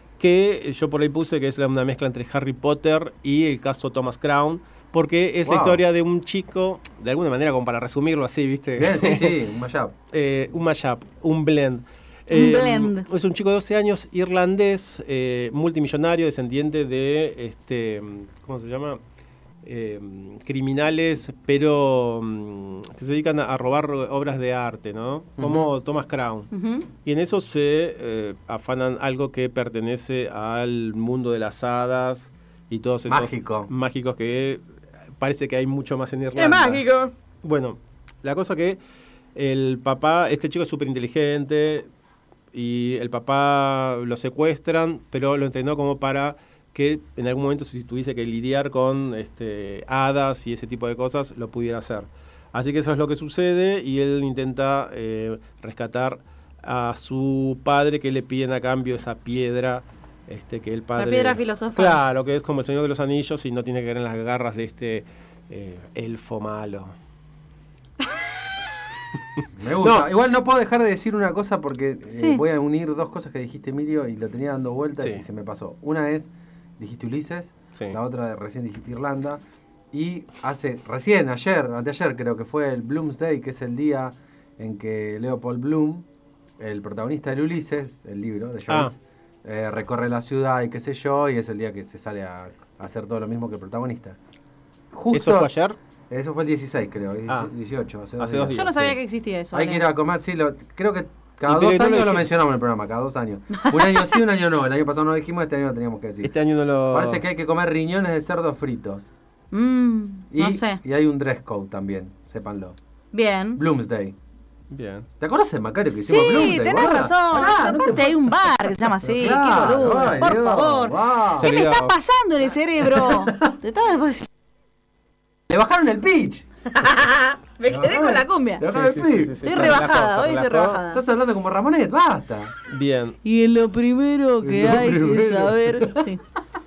que yo por ahí puse que es la- una mezcla entre Harry Potter y el caso Thomas Crown, porque es la Wow. historia de un chico, de alguna manera, como para resumirlo así, ¿viste? Bien, sí, sí, un mashup. eh, un mashup, un blend. Eh, Un blend. Es un chico de 12 años, irlandés, eh, multimillonario, descendiente de, este, ¿cómo se llama? Eh, criminales, pero mm, que se dedican a, a robar obras de arte, ¿no? Como Thomas Crown. Ujú. Y en eso se eh, afanan algo que pertenece al mundo de las hadas y todos esos Mágico. mágicos que parece que hay mucho más en Irlanda. Es mágico. Bueno, la cosa que el papá, este chico es súper inteligente y el papá lo secuestran, pero lo entrenó como para que en algún momento si tuviese que lidiar con este, hadas y ese tipo de cosas, lo pudiera hacer. Así que eso es lo que sucede y él intenta eh, rescatar a su padre que le piden a cambio esa piedra. Este, que el padre, piedra filosofal. Claro, que es como el Señor de los Anillos y no tiene que ver en las garras de este eh, elfo malo. Me gusta. No. Igual no puedo dejar de decir una cosa porque eh, Sí. voy a unir dos cosas que dijiste, Emilio, y lo tenía dando vueltas Sí. y se me pasó. Una es, dijiste Ulises, Sí. la otra de- recién dijiste Irlanda, y hace, recién, ayer, anteayer creo que fue el Bloomsday, que es el día en que Leopold Bloom, el protagonista de Ulises, el libro de Ah. Joyce, eh, recorre la ciudad y qué sé yo, y es el día que se sale a, a hacer todo lo mismo que el protagonista. Justo, ¿Eso fue ayer? Eso fue el 16, creo, el Ah. 18, hace dos Hace dos días. Yo no Digo, sabía sí. que existía eso. Hay Ale. que ir a comer, sí, lo- creo que cada Y dos pero no lo años lo dijiste. mencionamos en el programa, cada dos años. Un año sí, un año no. El año pasado no lo dijimos, este año lo teníamos que decir. Este año no lo... Parece que hay que comer riñones de cerdo fritos. Mm, Y, No sé. y hay un dress code también, sépanlo. Bien. Bloomsday. Bien. ¿Te acuerdas de Macario que Sí, hicimos Bloomsday? tenés boluda? razón. Pará, no te- Aparte hay un bar que se llama así. Claro, qué boludo. ay, por Dios, favor. wow. ¿Qué me Seriedad. está pasando en el cerebro? Te estaba- Le bajaron el pitch. Me quedé con la cumbia. Le bajaron el pitch. Estoy se relajó, rebajada, se hoy estoy relajó. rebajada. Estás hablando como Ramonet, basta. Bien. Y lo primero que Lo hay que primero. saber. Sí.